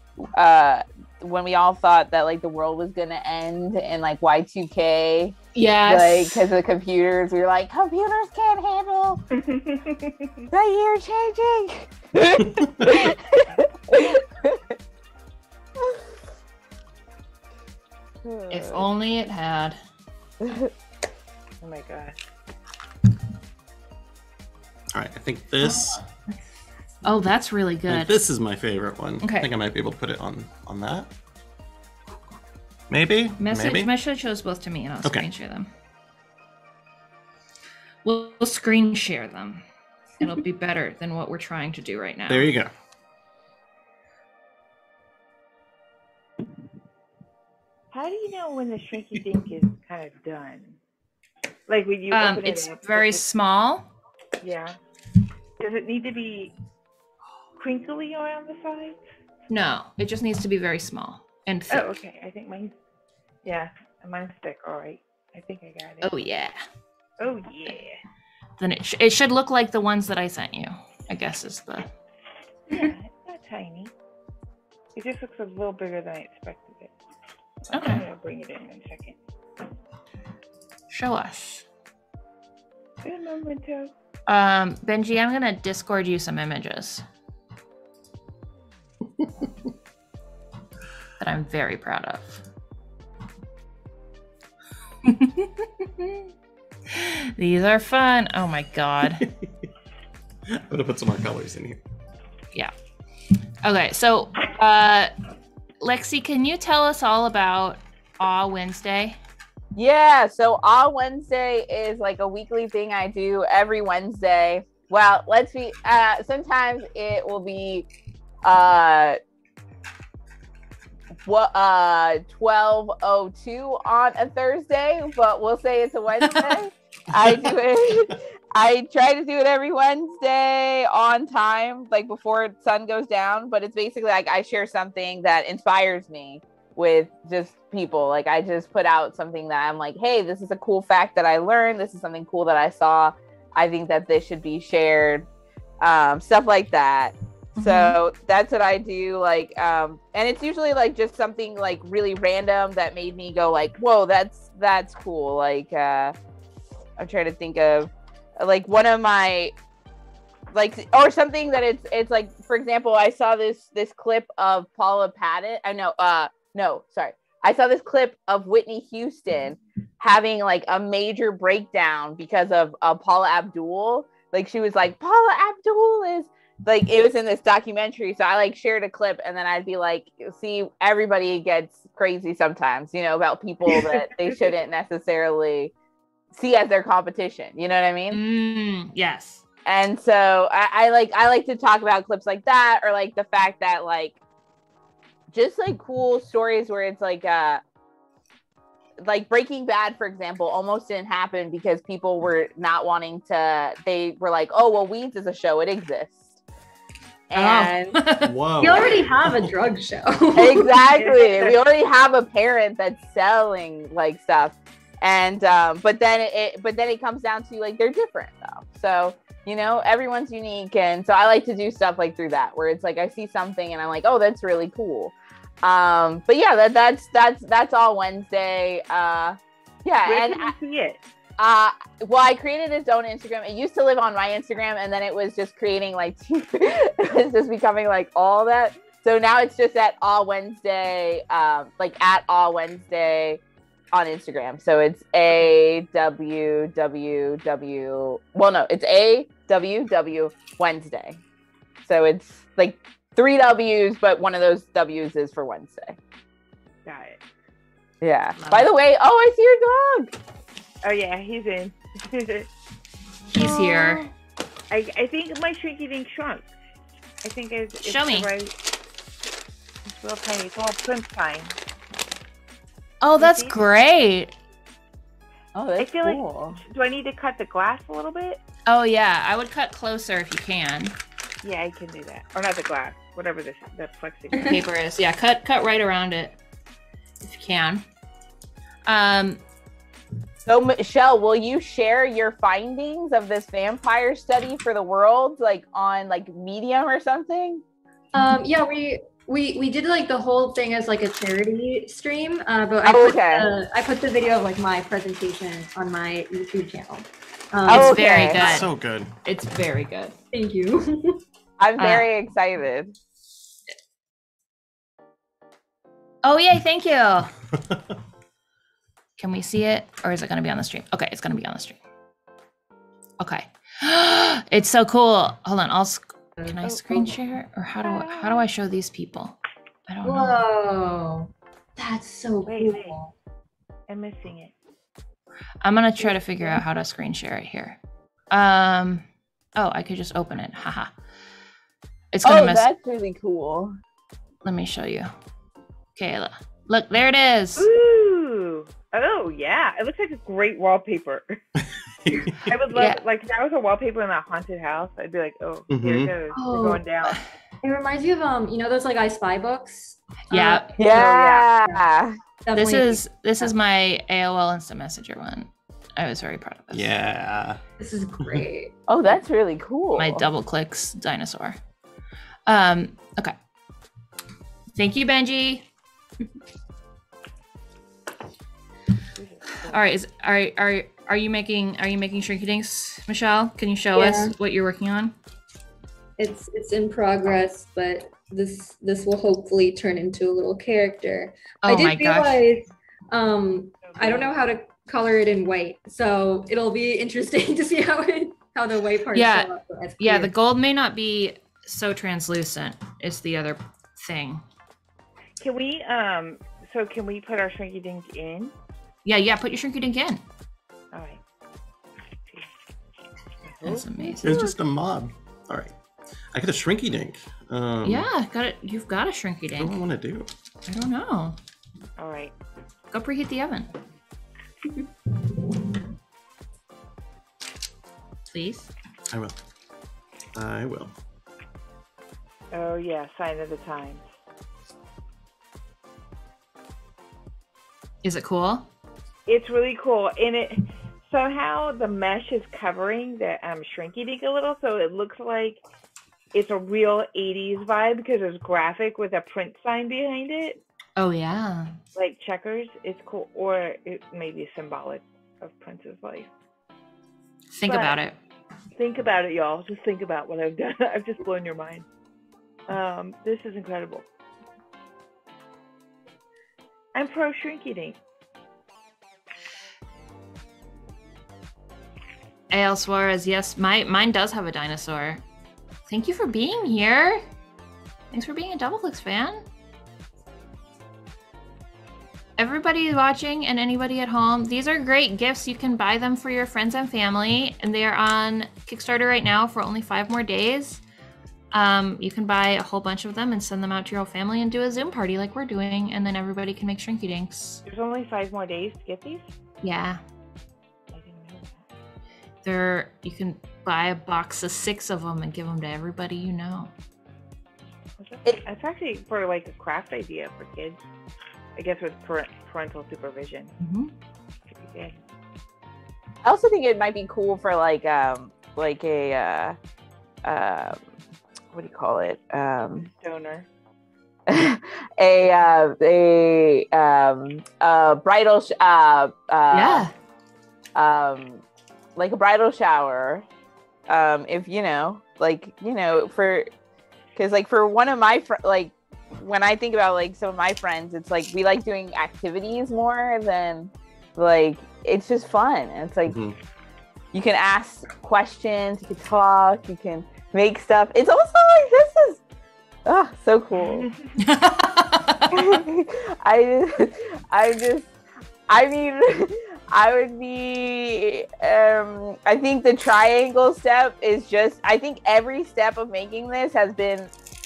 uh, when we all thought that, like, the world was gonna end in, like, Y2K, Yes. like, because of the computers, we were like, computers can't handle the year changing. if only it had. oh my god. All right, I think this. Oh, that's really good. this is my favorite one. Okay. I think I might be able to put it on on that. Maybe. Message Maybe. message shows both to me and I'll Okay. screen share them. We'll, we'll screen share them. It'll be better than what we're trying to do right now. There you go. How do you know when the shrinky dink is kind of done? Like when you um, it it's up, very does small. yeah. Does it need to be crinkly around the sides? No, it just needs to be very small and thick. Oh, okay. I think mine. Yeah, mine's thick. All right. I think I got it. Oh yeah. Oh yeah. Then it, sh- it should look like the ones that I sent you. I guess is the Yeah, it's not tiny. It just looks a little bigger than I expected it. Okay. I'm gonna bring it in in a second. show us. Good memento. Um, Benji, I'm gonna Discord you some images that I'm very proud of. These are fun. Oh my god. I'm gonna put some more colors in here. Yeah. Okay, so uh Lexie, can you tell us all about Aw Wednesday? Yeah, so All Wednesday is like a weekly thing I do every Wednesday. well, let's be. Uh, sometimes it will be, uh, what uh twelve oh two on a Thursday, but we'll say it's a Wednesday. I do it. I try to do it every Wednesday on time, like before sun goes down. But it's basically like I share something that inspires me with just people. Like I just put out something that I'm like, hey, this is a cool fact that I learned. This is something cool that I saw. I think that this should be shared. Um, stuff like that. So that's what I do. Like, um, and it's usually like just something like really random that made me go like, whoa, that's that's cool. Like, uh, I'm trying to think of like one of my like or something that it's it's like for example i saw this this clip of paula patton i know uh no sorry. I saw this clip of whitney houston having like a major breakdown because of uh, paula abdul. Like she was like paula abdul is like it was in this documentary so i like shared a clip and then i'd be like see everybody gets crazy sometimes you know about people that they shouldn't necessarily see as their competition you know what i mean Mm, yes. and so I, I like I like to talk about clips like that or like the fact that like just like cool stories where it's like uh like Breaking Bad, for example, almost didn't happen because people were not wanting to. They were like, "Oh, well, Weeds is a show; it exists." And Oh. Whoa. We already have a drug show. exactly, we already have a parent that's selling like stuff, and um, but then it, but then it comes down to like they're different though. So you know, everyone's unique, and so I like to do stuff like through that, where it's like I see something and I'm like, oh, that's really cool. Um, but yeah, that that's that's that's all Wednesday. Uh, yeah, Where and can you see it? uh, well, I created its own Instagram. It used to live on my Instagram, and then it was just creating like it was just becoming like all that. So now it's just at all Wednesday, um, like at all Wednesday on Instagram. So it's a w w w. Well, no, it's a w w Wednesday. So it's like three W's, but one of those W's is for Wednesday. Got it. Yeah. Love By it. the way, oh, I see your dog. Oh yeah, he's in. He's here. I, I think my shrinky dink shrunk. I think it's, it's Show the me. Right, it's real tiny. It's all print fine. Oh, that's great. Oh, that's feel like- Do I need to cut the glass a little bit? Oh yeah, I would cut closer if you can. Yeah, I can do that. Or not the glass, whatever this the plexi. Paper is. Yeah, cut cut right around it if you can. Um, So, Michelle, will you share your findings of this vampire study for the world, like on like Medium or something? Um, yeah, we we we did like the whole thing as like a charity stream, uh, but I Oh, put okay. the, I put the video of like my presentation on my YouTube channel. Um, Oh, it's very okay. good. So good. It's very good. Thank you. I'm Uh, very excited. Oh yay! Thank you. Can we see it, or is it going to be on the stream? Okay, it's going to be on the stream. Okay. it's so cool. Hold on. I'll. Sc- can I Oh, screen oh. share, or how do I, how do I show these people? I don't know. Whoa, that's so Wait, wait. cool. I'm missing it. I'm gonna try to figure out how to screen share it here. Um. Oh, I could just open it. Haha. It's gonna Oh, mess. that's really cool. Let me show you. Okay, look. Look, there it is. Ooh. Oh yeah, it looks like a great wallpaper. I would love Yeah. like if that was a wallpaper in that haunted house. I'd be like, oh, here Mhm. it goes. Oh. We're going down. It reminds me of um, you know those like I Spy books. Yeah. Uh, Yeah. This is this is my AOL Instant Messenger one. I was very proud of this. yeah. this is great. Oh, that's really cool. My Doubleclicks dinosaur. Um. Okay. Thank you, Benji. All right. Is are are are you making are you making shrinky dinks, Michelle? Can you show Yeah. us what you're working on? It's it's in progress, but this this will hopefully turn into a little character. Oh I did my gosh. realize um I don't know how to color it in white, so it'll be interesting to see how it how the white part Yeah. up Yeah, the gold may not be so translucent. Is the other thing. Can we um? So can we put our shrinky dink in? Yeah, yeah. Put your shrinky dink in. All right. That's amazing. It's just a mob. All right. I got a shrinky dink. Um, Yeah, got it. You've got a shrinky dink. What do I want to do? I don't know. All right. Go preheat the oven. Please. I will. I will. Oh yeah, sign of the times. Is it cool? It's really cool, and it somehow the mesh is covering the um shrinky dink a little, so it looks like it's a real '80s vibe because there's graphic with a print sign behind it, Oh yeah. like checkers. It's cool, or it may be symbolic of Prince's life. Think But- about it. Think about it, y'all. Just think about what I've done. I've just blown your mind. Um, this is incredible. I'm pro shrinky dink. AL Suarez, yes, my mine does have a dinosaur. Thank you for being here. Thanks for being a Doubleclicks fan. Everybody watching and anybody at home, these are great gifts. You can buy them for your friends and family, and they are on Kickstarter right now for only five more days. Um, you can buy a whole bunch of them and send them out to your whole family and do a Zoom party like we're doing, and then everybody can make shrinky dinks. There's only five more days to get these. Yeah, they're you can buy a box of six of them and give them to everybody you know. It- It's actually for like a craft idea for kids. I guess with parental supervision. Mm-hmm. Could. I also think it might be cool for like um like a uh um what do you call it um Donor. a uh a um a bridal sh- uh uh yeah. um like a bridal shower um if you know like you know for because like for one of my fr- like when i think about like some of my friends it's like we like doing activities more than like it's just fun. And it's like Mhm. you can ask questions you can talk you can make stuff. It's also like this is oh so cool. I I just, I mean, I would be, um, I think the triangle step is just, I think every step of making this has been,